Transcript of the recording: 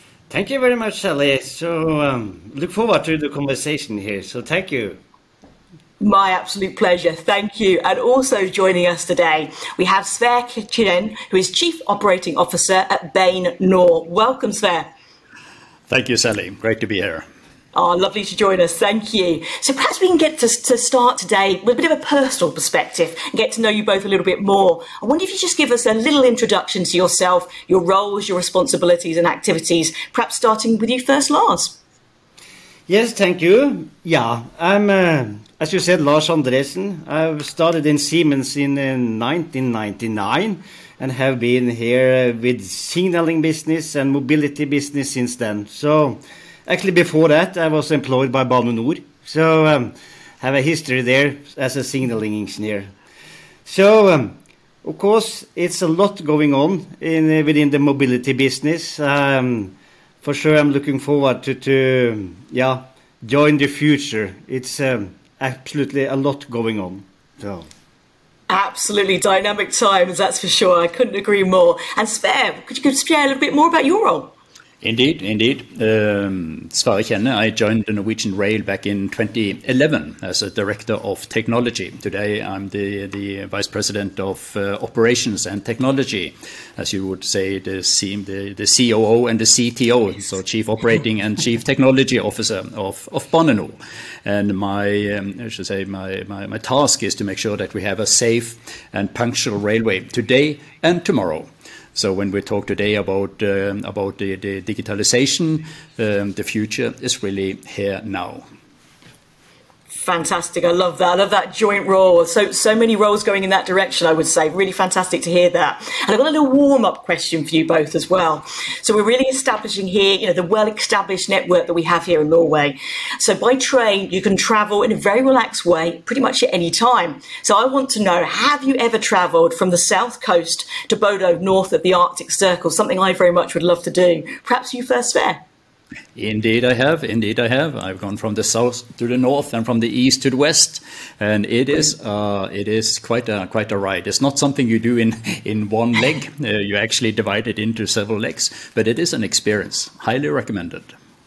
Thank you very much, Sally. So, um, look forward to the conversation here. So, thank you. My absolute pleasure. Thank you. And also joining us today, we have Sverre Kjenne, who is Chief Operating Officer at Bane Nor. Welcome, Sverre. Thank you, Sally. Great to be here. Oh, lovely to join us. Thank you. So perhaps we can get to, to start today with a bit of a personal perspective and get to know you both a little bit more. I wonder if you just give us a little introduction to yourself, your roles, your responsibilities and activities, perhaps starting with you first, Lars. Yes, thank you. Yeah, I'm, uh, as you said, Lars Andresen. I've started in Siemens in uh, 1999 and have been here with signaling business and mobility business since then. So Actually, before that, I was employed by Bane Nor, so um, have a history there as a signaling engineer. So, um, of course, it's a lot going on in uh, within the mobility business. Um, for sure, I'm looking forward to, to yeah, join the future. It's um, absolutely a lot going on. So. Absolutely dynamic times, that's for sure. I couldn't agree more. And Sverre, could you share a little bit more about your role? Indeed, indeed. Um, Kjenne, I joined the Norwegian Rail back in 2011 as a director of technology. Today, I'm the, the vice president of uh, operations and technology, as you would say, the, C, the, the COO and the CTO, so chief operating and chief technology officer of, of Bane Nor. And my, um, I should say, my, my, my task is to make sure that we have a safe and punctual railway today and tomorrow. So when we talk today about um, about the, the digitalization, um, the future is really here now. Fantastic. I love that. I love that joint role. So, so many roles going in that direction, I would say. Really fantastic to hear that. And I've got a little warm up question for you both as well. So, we're really establishing here, you know, the well established network that we have here in Norway. So, by train, you can travel in a very relaxed way pretty much at any time. So, I want to know have you ever traveled from the south coast to Bodo, north of the Arctic Circle? Something I very much would love to do. Perhaps you first, Sverre. Indeed, I have. Indeed, I have. I've gone from the south to the north and from the east to the west, and it is uh, it is quite a quite a ride. It's not something you do in in one leg. Uh, you actually divide it into several legs, but it is an experience. Highly recommended.